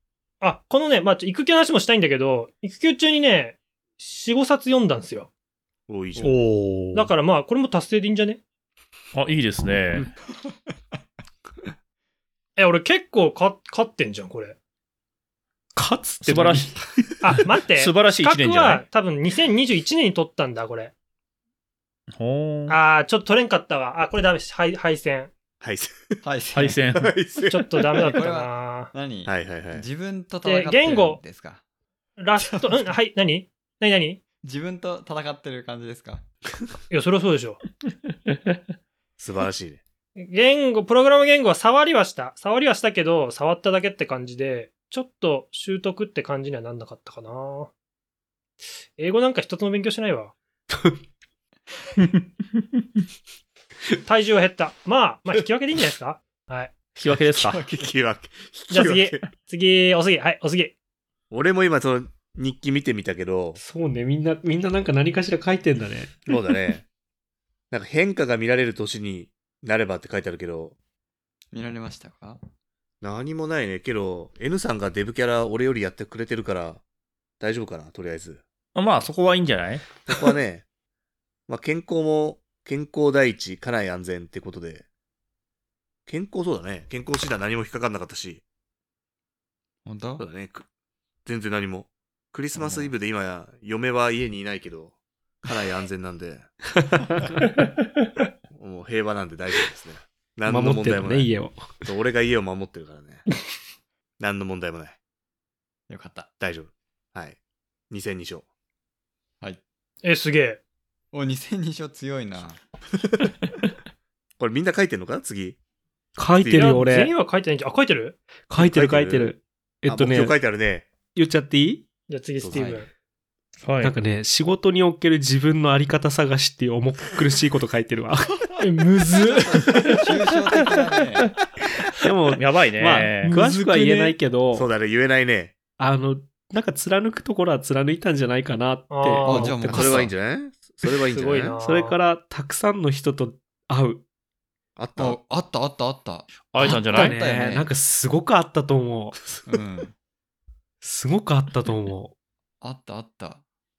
あ、このね、まあ、ちょ育休の話もしたいんだけど、育休中にね、4、5冊読んだんですよ。おいいじゃん。おだからまあ、これも達成でいいんじゃね ら。あ、いいですね。え、俺結構か勝ってんじゃん、これ。勝つって素晴らし い。あ、待っ て。素晴らしい一年企じゃ画ないは多分2021年に撮ったんだ、これ。ほー。あー、ちょっと撮れんかったわ。あ、これダメし、敗敗戦。はい。はい、対 戦。はいちょっとダメだ ったこれな何、はいはいはい。自分と戦っでて言る語んですかラスト、 うん、はい、何何何い自分と戦ってる感じですかや、それはそうでしょ。素晴らしいね。言語、プログラム言語は触りはした。触りはしたけど、触っただけって感じで、ちょっと習得って感じにはなんなかったかな。英語なんか一つも勉強しない わ。体重は減った。まあ、まあ、引き分けでいいんじゃないですか はい。引き分けですか引き分け。じゃあ次引き分け。次、おすぎ。はい、おすぎ。俺も今、その日記見てみたけど、そうね、みんな、みんななんか何かしら書いてんだね。そう だね。なんか変化が見られる年になればって書いてあるけど、見られましたか何もないね。けど、N さんがデブキャラ俺よりやってくれてるから、大丈夫かな、とりあえず。まあ、そこはいいんじゃないそこはね、 まあ健康も、健康第一、家内安全ってことで、健康そうだね。健康診断何も引っかかんなかったし、本そう当だね。く全然何も。クリスマスイブで今や、嫁は家にいないけど、家内安全な んで、もう平和なんで大丈夫ですね。何の守問って題るものなね、い。家を。そう俺が家を守ってるからね。何の問題もない。よかった。大丈夫。はい。2戦2勝。え、すげえ。お、2002勝強い な。これみんな書いてんのか次。書いてるいやよ、全員俺。は書いてないんじゃん。あ、書いてる書いてる、書書いいててるる。えっとあね目標、書いてあるね。言っちゃっていいじゃあ次、スティーブン。はなんかね、仕事における自分のあり方探しっていう重苦しいこと書いてるわ。え、むずっ。抽象的だね。 でも、やばいまあ、ね。詳しくは言えないけそうど、だね。言えないね。あの、なんか貫くところは貫いたんじゃないかなって思あーっじゃあもてうまそすれはいいんじゃないそれはいいんじゃないすごいなそれから、たくさんの人と会う。あったああったあったあった。あいたんじゃあなっいたあったよね。ねなんかすごくあったと思う。うん。すごくあったと思う。あったあった。